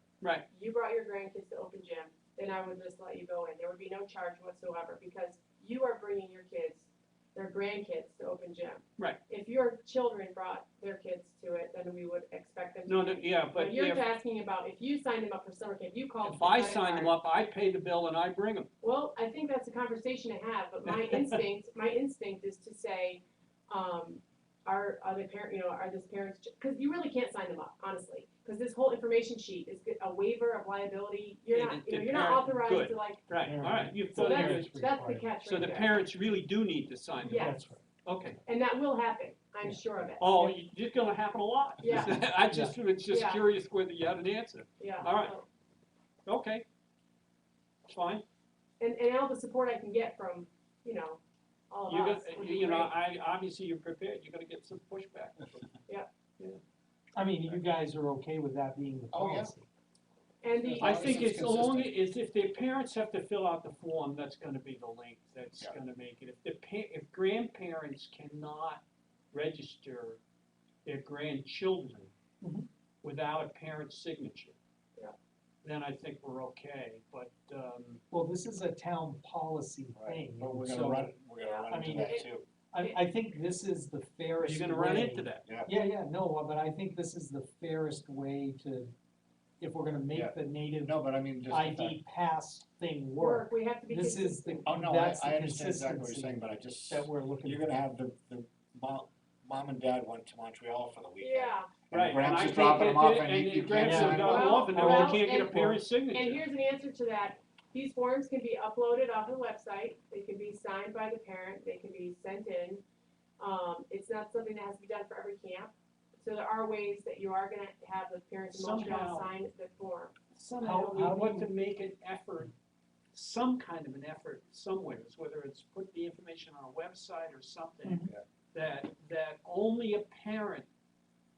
right. you brought your grandkids to open gym, then I would just let you go in. There would be no charge whatsoever because you are bringing your kids, their grandkids to open gym. Right. If your children brought their kids to it, then we would expect them to. No, be- no, yeah, But but you're if, asking about if you signed them up for summer camp, you called. if I sign them up, I pay the bill and I bring them. Well, I think that's a conversation to have, but my instinct, my instinct is to say, um, are, are the parent, you know, are this parents, because you really can't sign them up, honestly. Because this whole information sheet is g- a waiver of liability, you're Yeah, not, the- you know, the you're not parent- authorized good. to like, Right, all right, you've so thought that's, of parents it. that's the required. catch So right the there. parents really do need to sign them. Yeah. That's right. Okay. And that will happen, I'm sure of it. Oh, you- it's gonna happen a lot. Yeah. I just, was just Yeah. curious whether you had an answer. Yeah. all right. so- Okay. Fine. And, and all the support I can get from, you know, all You're of us. gonna, would be you know, great. I, obviously you're prepared, you're gonna get some pushback. I mean, you guys are okay with that being the Oh, yeah. policy? And the. I think it's it's only, is if their parents have to fill out the form, that's gonna be the link, that's Yeah. gonna make it. If the pa, if grandparents cannot register their grandchildren Mm-hmm. Mhm. without a parent's signature. Yeah. Then I think we're okay, but, um, Well, this is a town policy Right, thing, but we're gonna so run, we're Yeah. gonna I run into mean, that it- too. I, I think this is the fairest you're gonna run way. into that. Yeah, yeah, no, but I think this is the fairest way to, if we're gonna Yeah. make the native No, but I mean, just. the fact- ID pass thing Work, work, we have to be. this is consistent. the, Oh, no, I, that's I the understand exactly what you're consistency saying, but I just, that we're looking you're for. gonna have the, the mom, mom and dad went to Montreal for the weekend. Yeah. And Right, and Gramps I is think dropping that, them off that- and you- and you the can't grants have sign gone Well, off, and now well, we can't get a and- parent's And signature. here's an answer to that. These forms can be uploaded off the website, they can be signed by the parent, they can be sent in. Um, it's not something that has to be done for every camp. So there are ways that you are gonna have the parents in Montreal Somehow. sign the form. Somehow, we how do want you- to make an effort, some kind of an effort somewhere, it's whether it's put the information on a website or something, Mhm. Yeah. that, that only a parent